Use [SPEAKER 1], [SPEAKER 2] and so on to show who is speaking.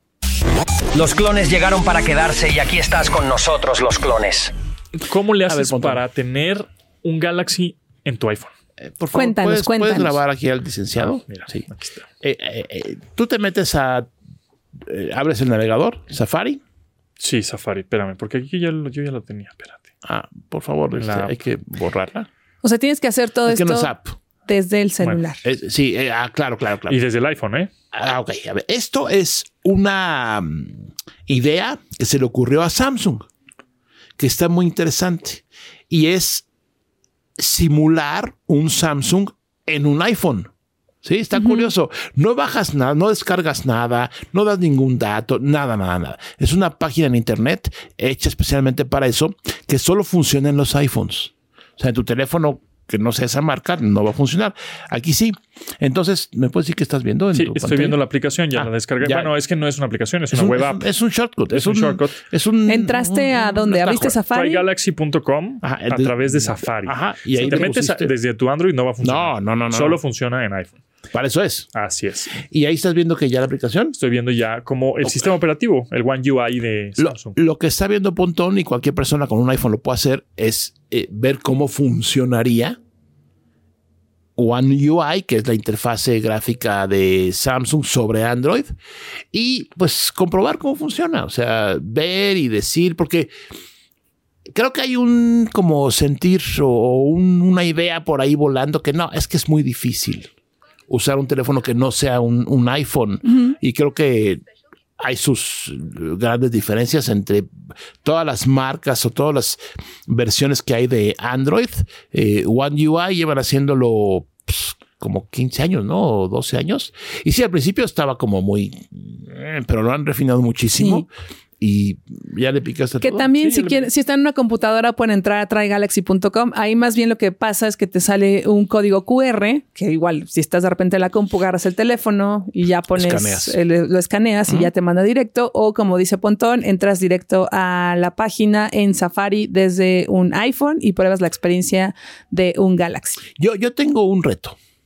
[SPEAKER 1] Los clones llegaron para quedarse y aquí estás con nosotros, los clones.
[SPEAKER 2] ¿Cómo le haces
[SPEAKER 3] Pontón.
[SPEAKER 2] para tener un Galaxy en tu iPhone? Ah,
[SPEAKER 3] Eh, por favor,
[SPEAKER 4] Cuéntanos,
[SPEAKER 3] ¿puedes, puedes
[SPEAKER 4] cuéntanos.
[SPEAKER 3] grabar aquí al licenciado?
[SPEAKER 2] Mira,
[SPEAKER 3] Sí.
[SPEAKER 2] aquí está.
[SPEAKER 3] Ah, Eh, eh, eh, tú te metes a. eh, abres el navegador, Safari.
[SPEAKER 2] Sí, Safari, espérame, porque aquí ya lo- yo ya lo tenía, espérate.
[SPEAKER 3] Ah, por favor, este,
[SPEAKER 2] La-
[SPEAKER 3] hay que borrarla.
[SPEAKER 4] O sea, tienes que hacer todo
[SPEAKER 3] Es que
[SPEAKER 4] esto
[SPEAKER 3] no es app.
[SPEAKER 4] desde el celular.
[SPEAKER 3] Es- sí, eh, ah, claro, claro, claro.
[SPEAKER 2] Y desde el iPhone, ¿eh?
[SPEAKER 3] Ah, ok. A ver, esto es una mm, idea que se le ocurrió a Samsung, que está muy interesante, y es simular un Samsung en un iPhone. Sí, está curioso. No bajas nada, no descargas nada, no das ningún dato, nada, nada, nada. Es una página en internet hecha especialmente para eso, que solo funciona en los iPhones. O sea, en tu teléfono que no sea esa marca no va a funcionar. Aquí sí. Entonces, ¿me puedes decir que estás viendo? en
[SPEAKER 2] Sí,
[SPEAKER 3] tu
[SPEAKER 2] estoy
[SPEAKER 3] pantalla?
[SPEAKER 2] viendo la aplicación, ya
[SPEAKER 3] Ah,
[SPEAKER 2] la descargué.
[SPEAKER 3] ya.
[SPEAKER 2] Bueno, es que no es una aplicación, es,
[SPEAKER 3] Es
[SPEAKER 2] una
[SPEAKER 3] un,
[SPEAKER 2] web
[SPEAKER 3] es
[SPEAKER 2] app.
[SPEAKER 3] un- es un shortcut.
[SPEAKER 2] Es
[SPEAKER 3] Es,
[SPEAKER 2] un
[SPEAKER 3] un,
[SPEAKER 2] shortcut.
[SPEAKER 3] Es un,
[SPEAKER 4] ¿Entraste a dónde?
[SPEAKER 3] un
[SPEAKER 4] ¿Abriste
[SPEAKER 3] atajo.
[SPEAKER 2] Try
[SPEAKER 4] Safari?
[SPEAKER 2] Galaxy.com
[SPEAKER 3] Ajá,
[SPEAKER 2] a
[SPEAKER 3] de-
[SPEAKER 2] través de Safari.
[SPEAKER 3] Ajá, y
[SPEAKER 2] Si
[SPEAKER 3] ahí
[SPEAKER 2] te
[SPEAKER 3] le
[SPEAKER 2] metes a-
[SPEAKER 3] pusiste.
[SPEAKER 2] desde tu Android no va a funcionar.
[SPEAKER 3] No, no, no, no.
[SPEAKER 2] Solo funciona en iPhone.
[SPEAKER 3] Para eso es.
[SPEAKER 2] Así es.
[SPEAKER 3] Y ahí estás viendo que ya la aplicación.
[SPEAKER 2] Estoy viendo ya como el sistema operativo, el One UI de
[SPEAKER 3] Lo,
[SPEAKER 2] Samsung.
[SPEAKER 3] lo que está viendo Pontón y cualquier persona con un iPhone lo puede hacer es eh, ver cómo funcionaría One UI, que es la interfase gráfica de Samsung sobre Android, y pues comprobar cómo funciona. O sea, ver y decir, porque creo que hay un como sentir o, o un- una idea por ahí volando que no, es que es muy difícil usar un teléfono que no sea un, un iPhone. Y creo que hay sus eh, grandes diferencias entre todas las marcas o todas las versiones que hay de Android. Eh, One UI llevan haciéndolo pues, como 15 años, ¿no? O 12 años. Y sí, al principio estaba como muy... eh, Pero lo han refinado muchísimo. Y ya le picaste
[SPEAKER 4] Que
[SPEAKER 3] todo.
[SPEAKER 4] también
[SPEAKER 3] Sí,
[SPEAKER 4] si
[SPEAKER 3] ya le-
[SPEAKER 4] quieren, si están en una computadora pueden entrar a trygalaxy.com. Ahí más bien lo que pasa es que te sale un código QR, que igual si estás de repente en la compu, agarras el teléfono y ya pones,
[SPEAKER 3] Escaneas.
[SPEAKER 4] el- lo escaneas y ya te manda directo. O como dice Pontón, entras directo a la página en Safari desde un iPhone y pruebas la experiencia de un Galaxy.
[SPEAKER 3] Yo, yo tengo un reto.